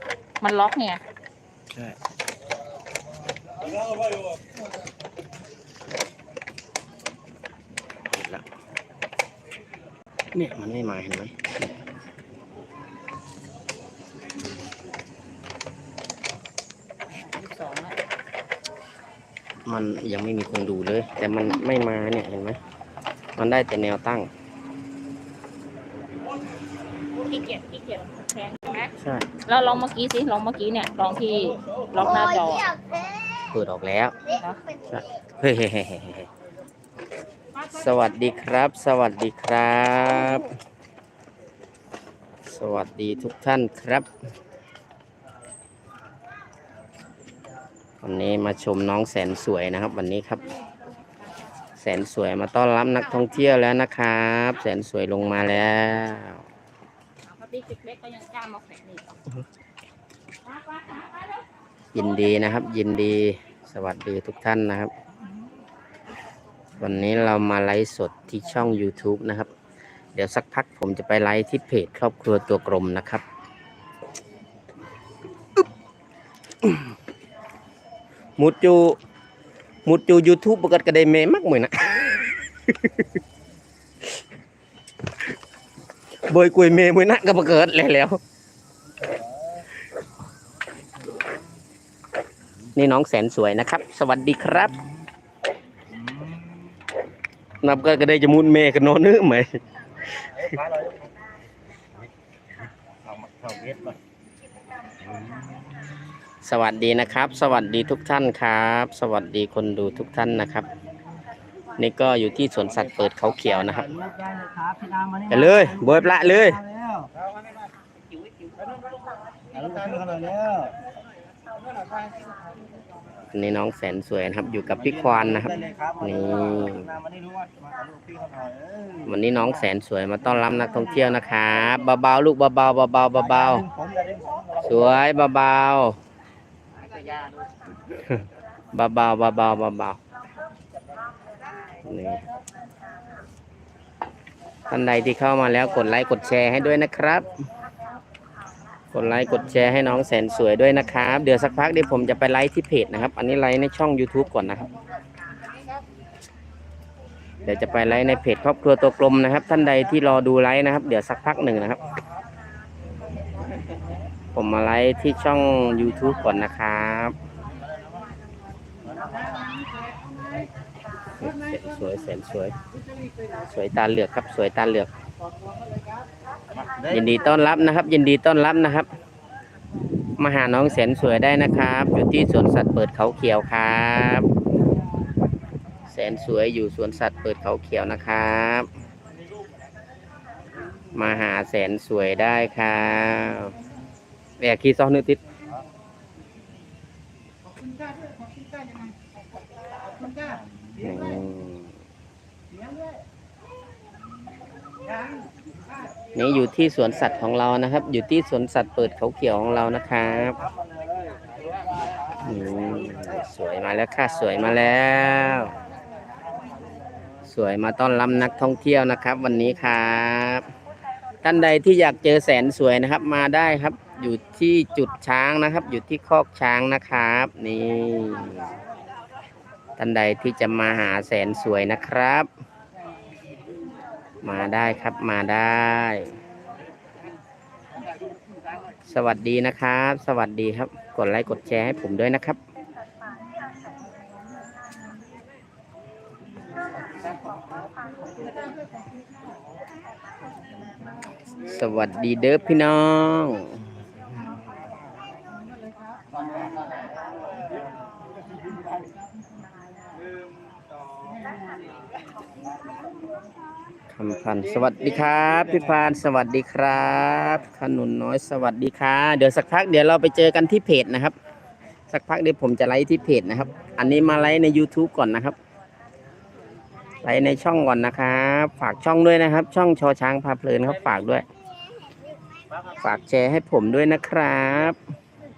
มันล็อกเนี่ยใช่เห็นแล้วเนี่ยมันไม่มาเห็นไหมลูกสองแล้วมันยังไม่มีคนดูเลย แต่มันไม่มาเนี่ยเห็นไหมมันได้แต่แนวตั้ง ขี้เกียจขี้เกียจแพง ใช่ไหมใช่ แล้วลองเมื่อกี้สิลองเมื่อกี้เนี่ยลองที่ล็อกหน้าจออะเปิดออกแล้วเนอะเฮ้ยสวัสดีครับ สวัสดีครับ สวัสดีทุกท่านครับ วันนี้มาชมน้องแสนสวยนะครับ วันนี้ครับ แสนสวยมาต้อนรับนักท่องเที่ยวแล้วนะครับ แสนสวยลงมาแล้ว พอตีเล็กๆก็ยังกล้ามาแขวนอีกยินดีนะครับ ยินดีสวัสดีทุกท่านนะครับ วันนี้เรามาไลฟ์สดที่ช่อง YouTube นะครับ เดี๋ยวสักพักผมจะไปไลฟ์ที่เพจครอบครัวตัวกลมนะครับ มุดจูมุดจู YouTube ปกติก็ได้เมมากเหมือนนะ บยกุยเมมือนะก็ประเกิดแล้วแล้ว นี่น้องแสนสวยนะครับ สวัสดีครับนับก็ก็ได้จะมุนเมกันนอนนึกไหมสวัสดีนะครับ สวัสดีทุกท่านครับ สวัสดีคนดูทุกท่านนะครับ นี่ก็อยู่ที่สวนสัตว์เปิดเขาเขียวนะครับได้เลยครับพี่ดามานี่ไปเลยโบยปละเลยมาแล้วเอาลูกขึ้นมาแล้วนี่น้องแสนสวยนะครับ อยู่กับพี่ควานนะครับได้เลยครับมานี่เลยครับมานี่รู้ว่ามาเอาลูกพี่เขาหน่อยเออวันนี้น้องแสนสวยมาต้อนรับนักท่องเที่ยวนะครับเบาๆลูกเบาๆเบาๆเบาผมอย่าดึงผมๆสวยเบาๆเบาๆเบาๆเบาๆเบาๆ นี่ท่านใดที่เข้ามาแล้วกดไลค์กดแชร์ให้ด้วยนะครับ กดไลค์กดแชร์ให้น้องแสนสวยด้วยนะครับ เดี๋ยวสักพักเดี๋ยวผมจะไปไลฟ์ที่เพจนะครับ อันนี้ไลฟ์ในช่อง YouTube ก่อนนะครับ เดี๋ยวจะไปไลฟ์ในเพจครอบครัวตัวกลมนะครับ ท่านใดที่รอดูไลฟ์นะครับ เดี๋ยวสักพักหนึ่งนะครับ ผมมาไลฟ์ที่ช่อง YouTube ก่อนนะครับ สวยแสนสวย สวยตาเหลือกครับ สวยตาเหลือก ยินดีต้อนรับนะครับ ยินดีต้อนรับนะครับ มาหาน้องแสนสวยได้นะครับ อยู่ที่สวนสัตว์เปิดเขาเขียวครับ แสนสวยอยู่สวนสัตว์เปิดเขาเขียวนะครับ มาหาแสนสวยได้ครับแหวกคีซองนึกติดอืม นี่อยู่ที่สวนสัตว์ของเรานะครับ อยู่ที่สวนสัตว์เปิดเขาเขียวของเรานะครับสวยมาแล้วค่ะสวยมาแล้ว สวยมาต้อนรับนักท่องเที่ยวนะครับ วันนี้ครับ ท่านใดที่อยากเจอแสนสวยนะครับ มาได้ครับ อยู่ที่จุดช้างนะครับ อยู่ที่คอกช้างนะครับ นี่ท่านใดที่จะมาหาแสนสวยนะครับ มาได้ครับมาได้ สวัสดีนะครับ สวัสดีครับ กดไลค์กดแชร์ให้ผมด้วยนะครับ สวัสดีเด้อพี่น้อง คำพันสวัสดีครับพี่พานสวัสดีครับขนุนน้อยสวัสดีค่ะเดี๋ยวสักพักเดี๋ยวเราไปเจอกันที่เพจนะครับ สักพักเดี๋ยวผมจะไลฟ์ที่เพจนะครับ อันนี้มาไลฟ์ใน YouTube ก่อนนะครับไลฟ์ในช่องก่อนนะครับ ฝากช่องด้วยนะครับ ช่องชอช้างพาเพลินครับฝากด้วย ฝากแชร์ให้ผมด้วยนะครับ